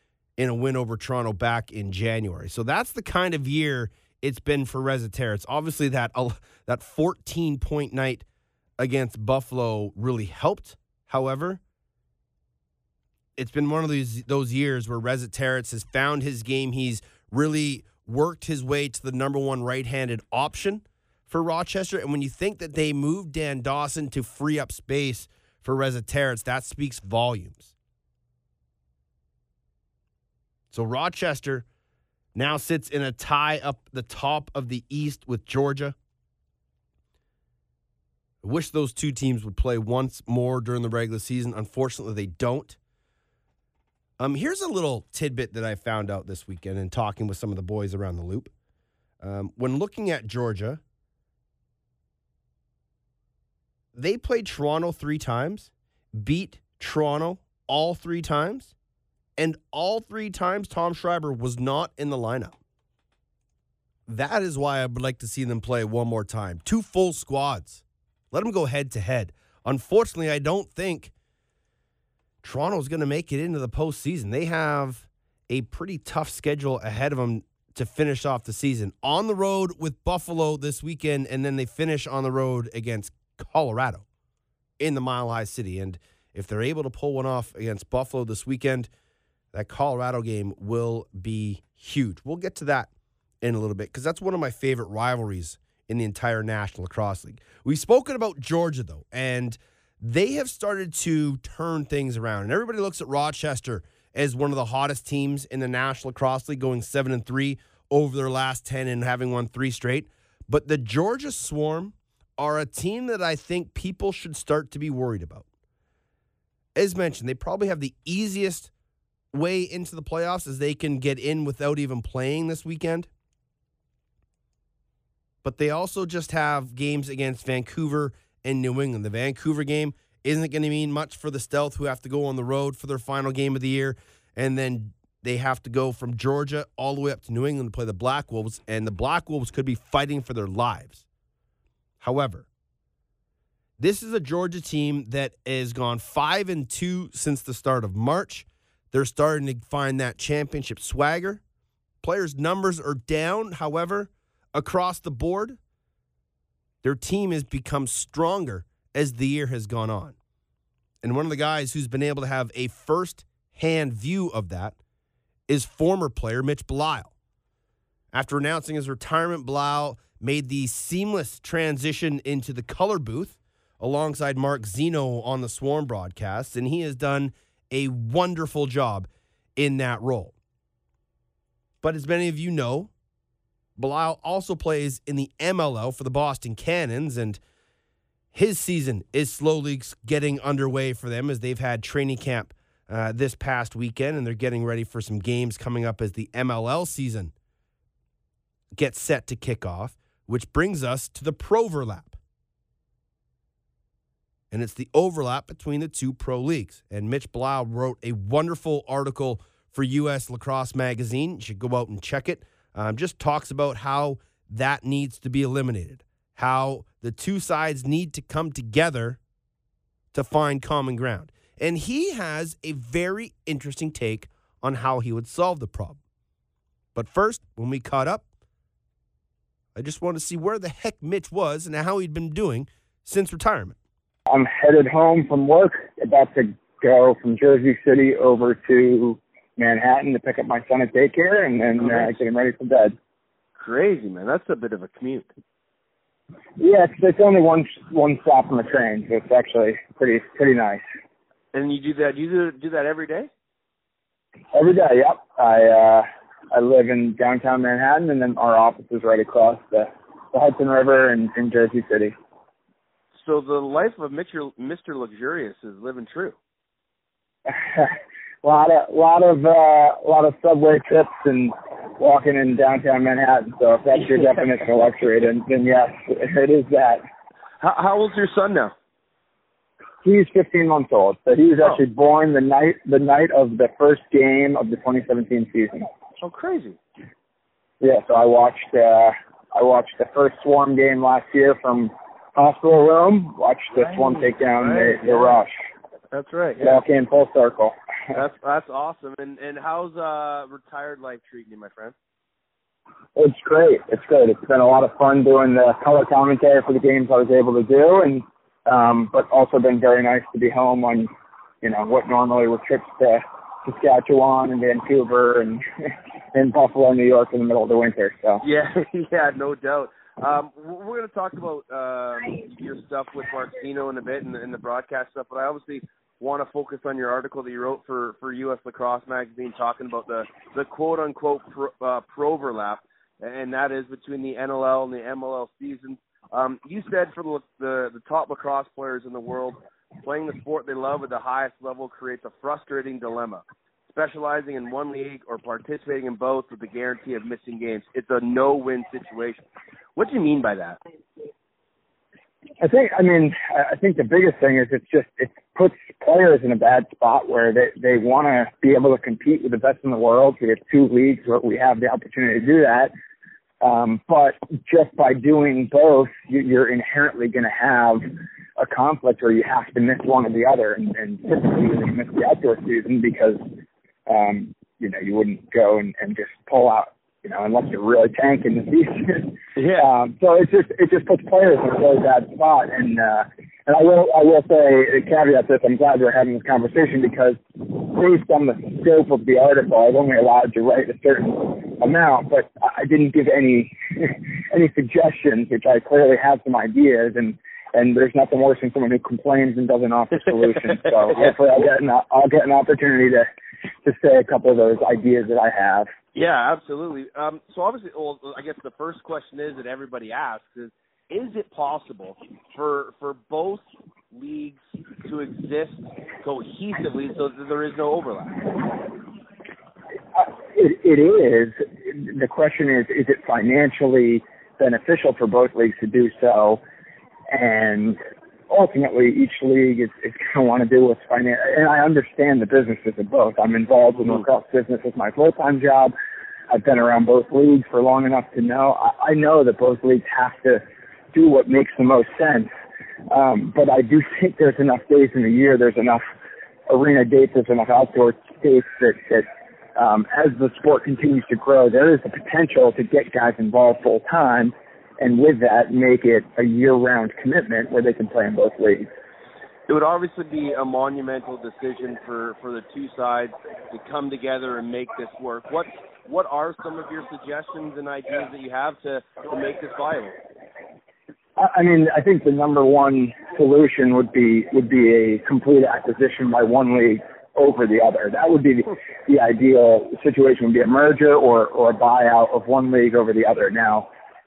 in a win over Toronto back in January. So that's the kind of year it's been for Rezater. It's obviously that uh, that 14 point night against Buffalo really helped. However, it's been one of these those years where Resetarits has found his game. He's really worked his way to the number one right-handed option for Rochester. And when you think that they moved Dan Dawson to free up space for Resetarits, that speaks volumes. So Rochester now sits in a tie up the top of the East with Georgia. I wish those two teams would play once more during the regular season. Unfortunately, they don't. Um, here's a little tidbit that I found out this weekend in talking with some of the boys around the loop. Um, when looking at Georgia, they played Toronto three times, beat Toronto all three times, and all three times Tom Schreiber was not in the lineup. That is why I would like to see them play one more time. Two full squads. Let them go head to head. Unfortunately, I don't think Toronto's going to make it into the postseason. They have a pretty tough schedule ahead of them to finish off the season. On the road with Buffalo this weekend, and then they finish on the road against Colorado in the Mile High City. And if they're able to pull one off against Buffalo this weekend, that Colorado game will be huge. We'll get to that in a little bit because that's one of my favorite rivalries in the entire National Lacrosse League. We've spoken about Georgia, though, and they have started to turn things around. And everybody looks at Rochester as one of the hottest teams in the National Lacrosse League, going 7 and 3 over their last 10 and having won three straight. But the Georgia Swarm are a team that I think people should start to be worried about. As mentioned, they probably have the easiest way into the playoffs as they can get in without even playing this weekend. But they also just have games against Vancouver and New England. The Vancouver game isn't going to mean much for the Stealth, who have to go on the road for their final game of the year. And then they have to go from Georgia all the way up to New England to play the Black Wolves. And the Black Wolves could be fighting for their lives. However, this is a Georgia team that has gone five and two since the start of March. They're starting to find that championship swagger. Players' numbers are down, however, across the board. Their team has become stronger as the year has gone on. And one of the guys who's been able to have a first hand view of that is former player Mitch Belisle. After announcing his retirement, Belisle made the seamless transition into the color booth alongside Mark Zeno on the Swarm broadcast, and he has done a wonderful job in that role. But as many of you know, Belisle also plays in the MLL for the Boston Cannons, and his season is slowly getting underway for them as they've had training camp uh, this past weekend, and they're getting ready for some games coming up as the MLL season gets set to kick off, which brings us to the Proverlap. And it's the overlap between the two pro leagues. And Mitch Belisle wrote a wonderful article for US Lacrosse Magazine. You should go out and check it. Um, just talks about how that needs to be eliminated, how the two sides need to come together to find common ground. And he has a very interesting take on how he would solve the problem. But first, when we caught up, I just wanted to see where the heck Mitch was and how he'd been doing since retirement. I'm headed home from work, about to go from Jersey City over to Manhattan to pick up my son at daycare and then uh, get him ready for bed. Crazy man, that's a bit of a commute. Yeah, it's, it's only one one stop on the train, so it's actually pretty pretty nice. And you do that? You do do that every day? Every day, yep. I uh I live in downtown Manhattan, and then our office is right across the, the Hudson River in, in Jersey City. So the life of Mr. Mr. Luxurious is living true. a lot of lot of uh, lot of subway trips and walking in downtown Manhattan. So if that's your definition of luxury, then then yes, it is that. How, how old's your son now? He's 15 months old, so he was Oh. actually born the night the night of the first game of the 2017 season. Oh, crazy. Yeah, so I watched uh I watched the first Swarm game last year from hospital room. Watched the Swarm Right, take down right, the, the yeah. Rush. That's right. It all came full circle. That's that's awesome. And and how's uh retired life treating you, my friend? It's great. It's great. It's been a lot of fun doing the color commentary for the games I was able to do, and um, but also been very nice to be home on, you know, what normally were trips to Saskatchewan and Vancouver and and Buffalo, New York in the middle of the winter. So Yeah, yeah, no doubt. Um, we're going to talk about um, your stuff with Marcino in a bit and, and the broadcast stuff, but I obviously want to focus on your article that you wrote for for U.S. Lacrosse Magazine, talking about the the quote unquote pro, uh, proverlap, and that is between the NLL and the MLL seasons. Um, you said for the, the the top lacrosse players in the world, playing the sport they love at the highest level creates a frustrating dilemma. Specializing in one league or participating in both with the guarantee of missing games, it's a no-win situation. What do you mean by that? I think, I mean, I- think the biggest thing is it's just it puts players in a bad spot where they they want to be able to compete with the best in the world. We have two leagues where we have the opportunity to do that. Um, but just by doing both, you, you're inherently going to have a conflict where you have to miss one or the other, and, and typically you miss the outdoor season because um, you know you wouldn't go and, and just pull out, you know, unless you're really tanking the season. Yeah. Um, so it just it just puts players in a really bad spot, and uh, and I will I will say a caveat this. I'm glad we're having this conversation because based on the scope of the article, I was only allowed to write a certain amount, but I didn't give any any suggestions, which I clearly have some ideas, and and there's nothing worse than someone who complains and doesn't offer solutions. So hopefully I'll get an I'll get an opportunity to to say a couple of those ideas that I have. Yeah, absolutely. Um, so obviously, well, I guess the first question is that everybody asks is: Is it possible for for both leagues to exist cohesively so that there is no overlap? Uh, It, it is. The question is, is it financially beneficial for both leagues to do so? And ultimately, each league is, is going to want to do what's financial. And I understand the businesses of both. I'm involved in the lacrosse business as my full-time job. I've been around both leagues for long enough to know. I, I know that both leagues have to do what makes the most sense. Um, but I do think there's enough days in the year, there's enough arena dates, there's enough outdoor dates that, that um, as the sport continues to grow, there is the potential to get guys involved full time, and with that, make it a year-round commitment where they can play in both leagues. It would obviously be a monumental decision for for the two sides to come together and make this work. What what are some of your suggestions and ideas that you have to to make this viable? I I mean, I think the number one solution would be would be a complete acquisition by one league over the other. That would be the, the ideal situation. Would be a merger or or a buyout of one league over the other. Now,